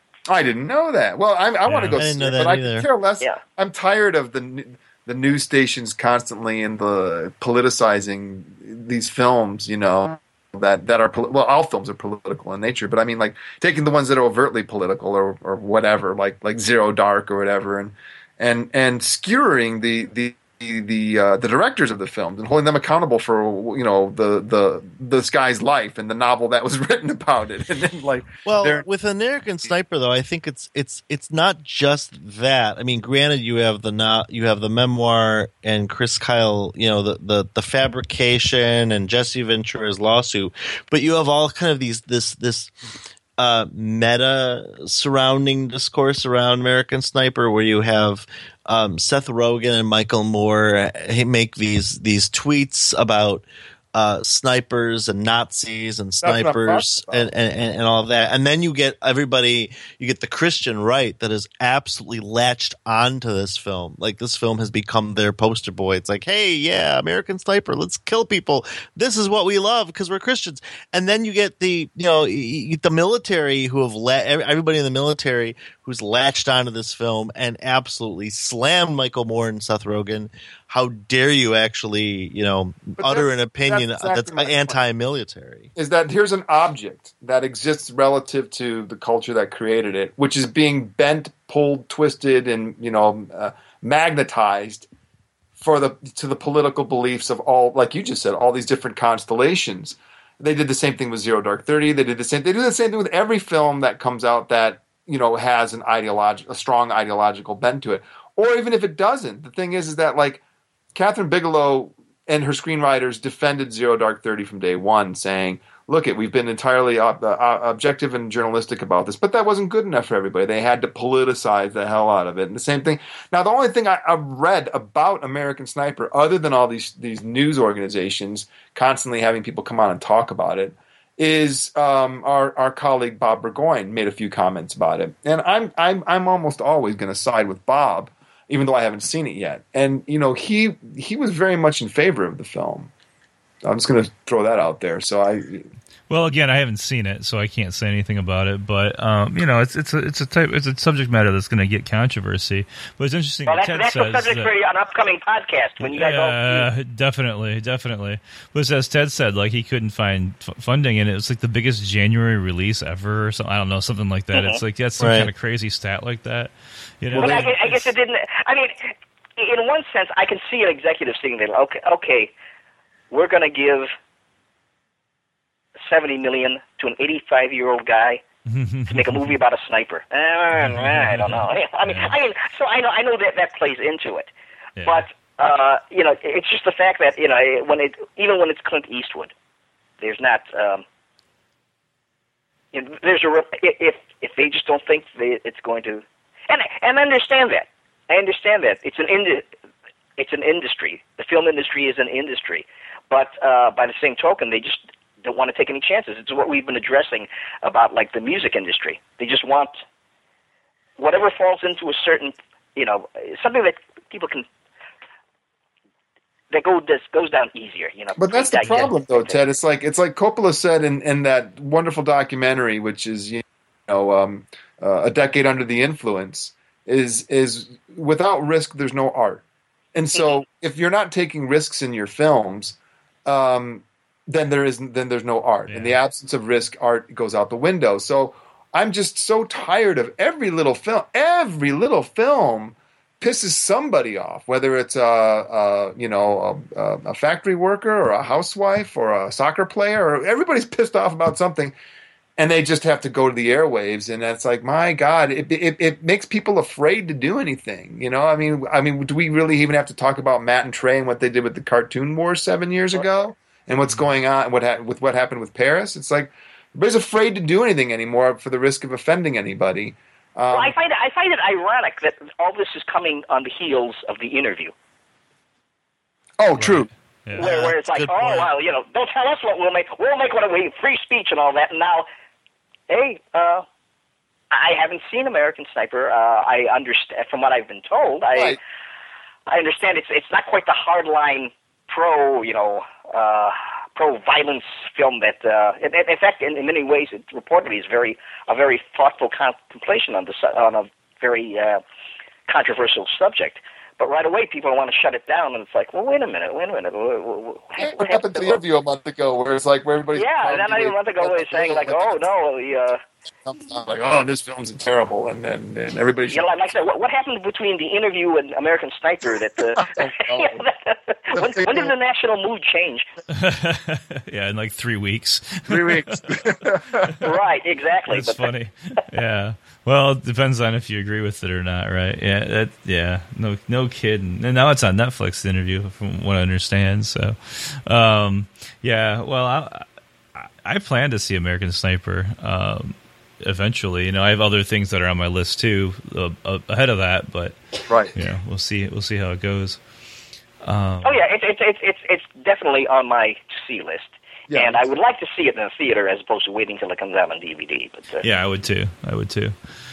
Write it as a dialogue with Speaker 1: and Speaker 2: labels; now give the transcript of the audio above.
Speaker 1: I didn't know that. Well, I'm, I want to go
Speaker 2: I
Speaker 1: see it, but I
Speaker 2: either.
Speaker 1: could care less.
Speaker 3: Yeah.
Speaker 1: I'm tired of the n- the news stations constantly and the politicizing these films. You know that that are well, all films are political in nature, but I mean like taking the ones that are overtly political or or whatever, like like Zero Dark or whatever, and and and skewering the the. The the, uh, the directors of the films and holding them accountable for you know the the this guy's life and the novel that was written about it and then like
Speaker 2: Well, with American Sniper, though, I think it's it's it's not just that. I mean, granted, you have the not you have the memoir and Chris Kyle, you know, the the the fabrication and Jesse Ventura's lawsuit, but you have all kind of these this this uh, meta surrounding discourse around American Sniper, where you have um, Seth Rogen and Michael Moore make these these tweets about uh, snipers and Nazis and
Speaker 1: That's what I'm
Speaker 2: snipers and, and, and, all that. And then you get everybody, you get the Christian right that is absolutely latched onto this film. Like this film has become their poster boy. It's like, hey, yeah, American Sniper, let's kill people. This is what we love because we're Christians. And then you get the, you know, you get the military who have let everybody in the military who's latched onto this film and absolutely slammed Michael Moore and Seth Rogen. How dare you actually, you know,
Speaker 1: But
Speaker 2: utter
Speaker 1: that's-
Speaker 2: an opinion
Speaker 1: that's
Speaker 2: that's,
Speaker 1: exactly point.
Speaker 2: anti-military?
Speaker 1: is that here's an object that exists relative to the culture that created it, which is being bent, pulled, twisted, and you know uh, magnetized for the to the political beliefs of all, like you just said, all these different constellations. They did the same thing with Zero Dark Thirty. They did the same. They do the same thing with every film that comes out that you know has an ideology, a strong ideological bent to it, or even if it doesn't. The thing is, is that like Kathryn Bigelow and her screenwriters defended Zero Dark Thirty from day one, saying, "Look, it we've been entirely ob- uh, objective and journalistic about this, but that wasn't good enough for everybody. They had to politicize the hell out of it." And the same thing. Now, the only thing I, I've read about American Sniper, other than all these these news organizations constantly having people come on and talk about it, is um, our our colleague Bob Burgoyne made a few comments about it, and I'm I'm I'm almost always going to side with Bob, even though I haven't seen it yet. And you know, he he was very much in favor of the film. I'm just going to throw that out there. So I
Speaker 4: Well, again, I haven't seen it, so I can't say anything about it. But um, you know, it's it's a it's a type it's a subject matter that's going to get controversy. But it's interesting
Speaker 3: Well,
Speaker 4: that
Speaker 3: that's,
Speaker 4: Ted
Speaker 3: that's the
Speaker 4: says
Speaker 3: subject
Speaker 4: that-
Speaker 3: for an upcoming podcast when you guys all.
Speaker 4: yeah, definitely, definitely. But as Ted said, like he couldn't find f- funding, and it was like the biggest January release ever, or something. I don't know, something like that.
Speaker 3: Mhm.
Speaker 4: It's like that's some
Speaker 2: Right.
Speaker 4: kind of crazy stat like that. You know,
Speaker 3: But I,
Speaker 4: and
Speaker 3: I guess it didn't. I mean, in one sense, I can see an executive saying, there. Okay, okay, we're going to give seventy million to an eighty-five-year-old guy to make a movie about a sniper. Uh, I don't know. I mean, I mean, so I know, I know that that plays into it,
Speaker 4: Yeah.
Speaker 3: but uh, you know, it's just the fact that you know, when it even when it's Clint Eastwood, there's not. Um, you know, there's a if if they just don't think they, it's going to, and and I understand that. I understand that it's an ind- it's an industry. The film industry is an industry, but uh, by the same token, they just don't want to take any chances. It's what we've been addressing about like the music industry. They just want whatever falls into a certain, you know, something that people can that go this goes down easier. You know,
Speaker 1: But that's the problem, though. Ted. It's like it's like Coppola said in, in that wonderful documentary, which is you know um, uh, a decade under the influence. Is is without risk, there's no art. And so, if you're not taking risks in your films, um, then there is then there's no art. In the absence of risk, art goes out the window. So I'm just so tired of every little film, every little film pisses somebody off, whether it's a, a you know a, a factory worker or a housewife or a soccer player, or everybody's pissed off about something, and they just have to go to the airwaves, and it's like, my God, it, it, it makes people afraid to do anything. You know, I mean, I mean, do we really even have to talk about Matt and Trey and what they did with the cartoon wars seven years ago, and what's going on what ha- with what happened with Paris? It's like everybody's afraid to do anything anymore for the risk of offending anybody. Um,
Speaker 3: well, I find it, I find it ironic that all this is coming on the heels of the interview,
Speaker 1: oh, true.
Speaker 4: Yeah.
Speaker 3: where, where it's like,
Speaker 2: good
Speaker 3: oh
Speaker 2: point.
Speaker 3: well, you know, don't tell us what we'll make. We'll make what we free speech and all that. And now, hey, uh, I haven't seen American Sniper. Uh, I understand from what I've been told. I
Speaker 1: Right.
Speaker 3: I understand it's it's not quite the hardline pro, you know, uh, pro violence film that. Uh, in, in fact, in, in many ways, it reportedly is very a very thoughtful contemplation on the on a very uh, controversial subject. But right away, people want to shut it down, and it's like, well, wait a minute, wait a minute. What, what,
Speaker 1: What,
Speaker 3: what
Speaker 1: happened to the interview a month ago, where it's like where everybody's
Speaker 3: Yeah, and then not a month ago, they were saying like, oh no, the, uh,
Speaker 1: like oh this film's terrible, and then and everybody.
Speaker 3: you know, like I said, what, what happened between the interview and American Sniper? That uh,
Speaker 1: Oh,
Speaker 3: when, when did the national mood change?
Speaker 4: yeah, in like three weeks.
Speaker 1: three weeks.
Speaker 3: right, exactly.
Speaker 4: That's
Speaker 3: but
Speaker 4: funny. Yeah. Well, it depends on if you agree with it or not, right? Yeah. That. Yeah. No. No kidding. And now it's on Netflix. The interview, from what I understand. So, um, yeah. Well, I, I, plan to see American Sniper. Um, eventually, you know, I have other things that are on my list too, uh, uh, ahead of that. But
Speaker 1: right.
Speaker 4: you know, we'll see. We'll see how it goes.
Speaker 3: Oh yeah, it's it's it's it's it's definitely on my to see list,
Speaker 1: Yeah.
Speaker 3: and I would like to see it in a theater as opposed to waiting till it comes out on DVD. But uh,
Speaker 4: Yeah, I would too. I would too.